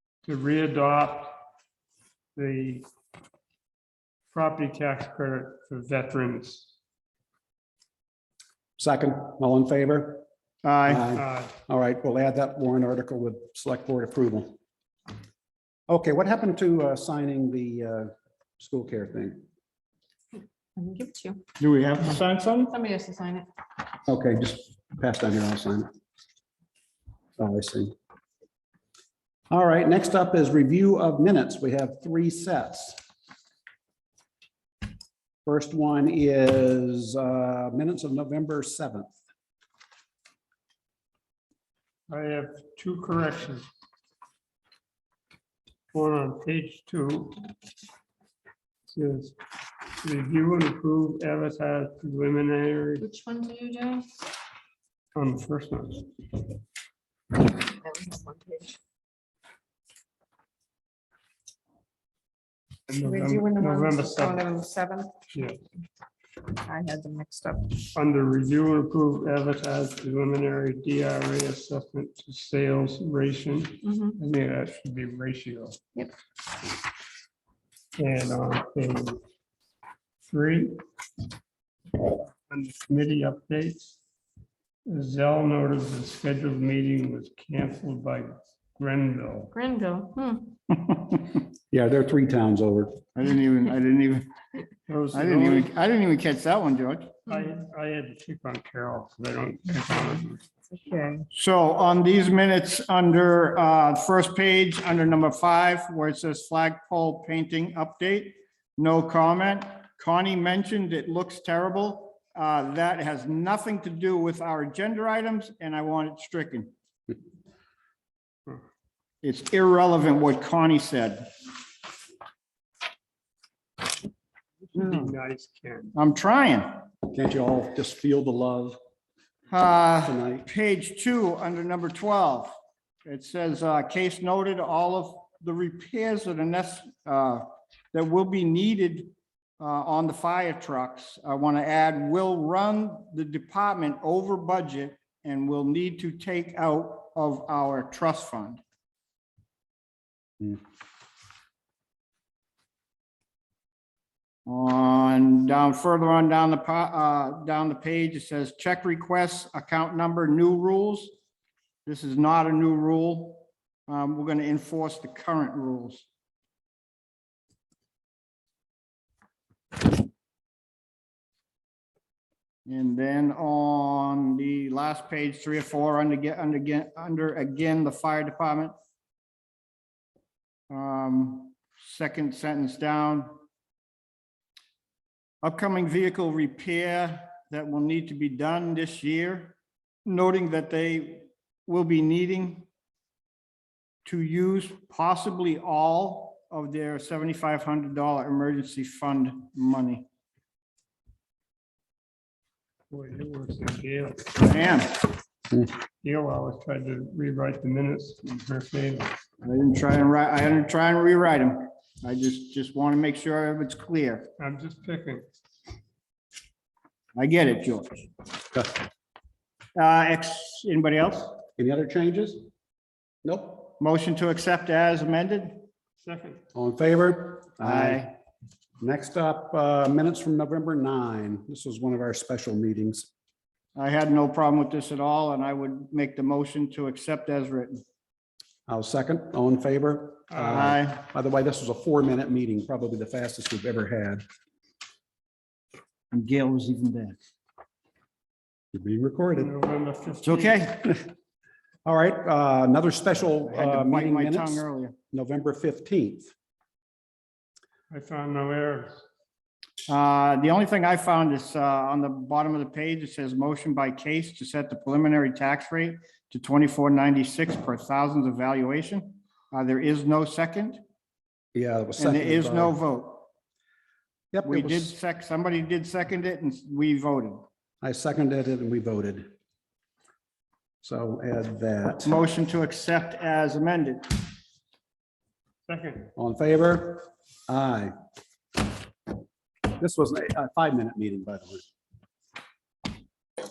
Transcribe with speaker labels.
Speaker 1: to readopt the property tax credit for veterans.
Speaker 2: Second, all in favor?
Speaker 3: Aye.
Speaker 2: Aye.
Speaker 1: Uh,
Speaker 2: All right, we'll add that warrant article with select board approval. Okay, what happened to uh, signing the uh, school care thing?
Speaker 4: I can give it to you.
Speaker 3: Do we have to sign some?
Speaker 4: Somebody has to sign it.
Speaker 2: Okay, just pass down here, I'll sign it. Oh, I see. All right, next up is review of minutes. We have three sets. First one is uh, minutes of November 7th.
Speaker 1: Uh, I have two corrections. One on page two. Says, review and approve advertised preliminary
Speaker 4: Which one do you do?
Speaker 1: on the first one.
Speaker 4: That was on one page. We're doing
Speaker 1: November
Speaker 4: the
Speaker 1: November
Speaker 4: ones on
Speaker 1: 7th,
Speaker 4: November seventh.
Speaker 1: yeah.
Speaker 4: I had them mixed up.
Speaker 1: Under review and approve advertised preliminary DRA assessment to sales ratio.
Speaker 4: Mhm.
Speaker 1: I mean, that should be ratio.
Speaker 4: Yep.
Speaker 1: And on page three, under committee updates, Zell noted the scheduled meeting was canceled by Grenville.
Speaker 4: Granville, hmm.
Speaker 2: Yeah, they're three towns over.
Speaker 3: I didn't even, I didn't even,
Speaker 1: That was
Speaker 3: I
Speaker 1: the
Speaker 3: didn't
Speaker 1: only-
Speaker 3: even, I didn't even catch that one, George.
Speaker 1: I, I had to pick on Carol, because I don't pick on her.
Speaker 4: Okay.
Speaker 3: So on these minutes, under uh, first page, under number five, where it says flagpole painting update, no comment. Connie mentioned it looks terrible. Uh, That has nothing to do with our agenda items, and I want it stricken. It's irrelevant what Connie said.
Speaker 1: Be
Speaker 3: Hmm.
Speaker 1: nice, Ken.
Speaker 3: I'm trying.
Speaker 2: Can't you all just feel the love
Speaker 3: Uh,
Speaker 2: tonight?
Speaker 3: page two, under number twelve, it says, uh, case noted, all of the repairs that are necess, uh, that will be needed, uh, on the fire trucks, I want to add, will run the department over budget and will need to take out of our trust fund.
Speaker 2: Hmm.
Speaker 3: On, down, further on down the, pa- uh, down the page, it says check requests, account number, new rules. This is not a new rule. Um, we're gonna enforce the current rules. And then on the last page, three or four, under, get, under, again, under, again, the fire department. Um, second sentence down. Upcoming vehicle repair that will need to be done this year, noting that they will be needing to use possibly all of their seventy-five hundred dollar emergency fund money.
Speaker 1: Boy, it works in jail.
Speaker 3: Damn,
Speaker 1: Gail always tried to rewrite the minutes in her favor.
Speaker 3: I didn't try and write, I didn't try and rewrite them. I just, just want to make sure it's clear.
Speaker 1: I'm just picking.
Speaker 3: I get it, George. Uh, ex, anybody else?
Speaker 2: Any other changes? Nope.
Speaker 3: Motion to accept as amended?
Speaker 1: Second,
Speaker 2: All in favor? Next up, uh, minutes from November 9. This was one of our special meetings.
Speaker 3: I had no problem with this at all, and I would make the motion to accept as written.
Speaker 2: I'll second. All in favor?
Speaker 3: Aye.
Speaker 2: By the way, this was a four-minute meeting, probably the fastest we've ever had.
Speaker 3: And Gail was even there.
Speaker 2: You're being recorded.
Speaker 1: November 15th.
Speaker 3: It's okay.
Speaker 2: All right, uh, another special
Speaker 3: I had
Speaker 2: uh,
Speaker 3: to bite
Speaker 2: meeting
Speaker 3: my tongue
Speaker 2: minutes,
Speaker 3: earlier.
Speaker 2: November 15th.
Speaker 1: I found no errors.
Speaker 3: Uh, the only thing I found is, uh, on the bottom of the page, it says motion by case to set the preliminary tax rate to twenty-four ninety-six per thousands of valuation. Uh, there is no second,
Speaker 2: Yeah. it was
Speaker 3: and there
Speaker 2: seconded
Speaker 3: is
Speaker 2: by-
Speaker 3: no vote.
Speaker 2: Yep,
Speaker 3: We
Speaker 2: it
Speaker 3: did
Speaker 2: was,
Speaker 3: sec, somebody did second it and we voted.
Speaker 2: I seconded it and we voted. So add that.
Speaker 3: Motion to accept as amended.
Speaker 1: Second,
Speaker 2: All in favor? Aye. This was a a five-minute meeting, by the way.